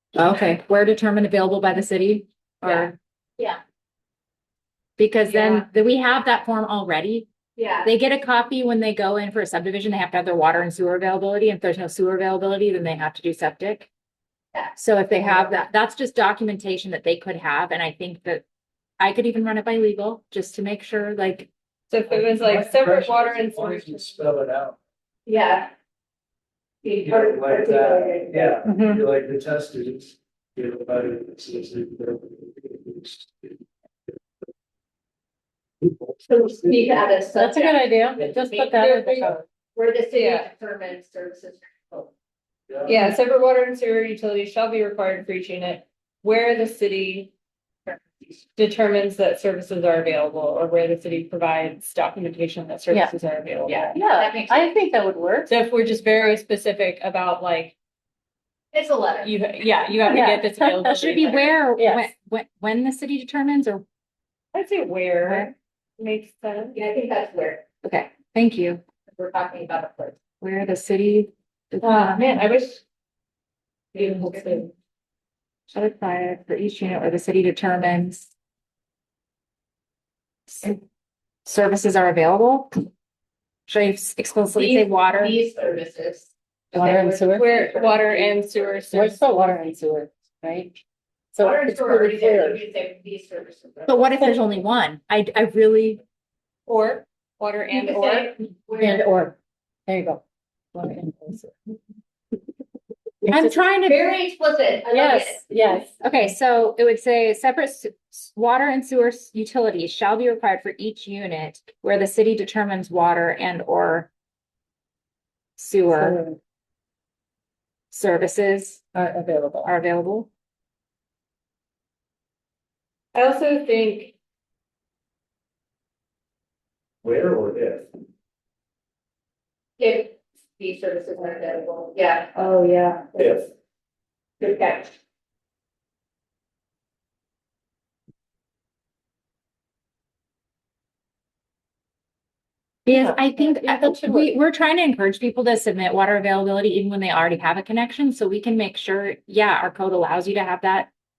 okay, where determined available by the city Yeah. or. Yeah. Because Yeah. then, that we have that form already. Yeah. They get a copy when they go in for a subdivision, they have to have their water and sewer availability, and if there's no sewer availability, then they have to do septic. Yeah. So if they have that, that's just documentation that they could have, and I think that I could even run it by legal, just to make sure, like, So if it was like separate water and Why don't you solutions. Spell it out. Yeah. Be You part- know, like that, particularly- yeah, you're like the test students. You know, about it, so it's like they're- So we speak out of That's a good subject, idea, just put that in the code. where the city Yeah. determines services. Yeah, separate water and sewer utilities shall be required for each unit where the city determines that services are available or where the city provides documentation that Yeah. services are available. Yeah. That Yeah, makes I think that would work. So if we're just very specific about like, It's a letter. you, yeah, you have to Yeah. get this available. should be where, when, Yes. when, when the city determines, or, I'd say where makes sense. Yeah, I think that's where okay, thank you, we're talking about a place. where the city. Ah, man, I wish. Shall apply for each unit where the city determines. Services are available. Should I explicitly say water? These services. Water and sewer, Where water and sewer. where's the water and sewer, right? So Water and it's sewer are pretty already there, clear. you could say these services. But what if there's only one? I, I really, Or, water You and could or. say where- And or, there you go. Water and sewer. I'm trying to, Very explicit, I love it. Yes, yes. okay, so it would say separate s- s- water and sewer s- utilities shall be required for each unit where the city determines water and or sewer Sewer services Are available. are available. I also think Where or if? If these services are available, yeah, Oh, yeah. If. good catch. Because I think, Yeah, that should we, we're trying to encourage people to submit water availability even when they already have a connection, so we can make sure, yeah, our code allows you to have that.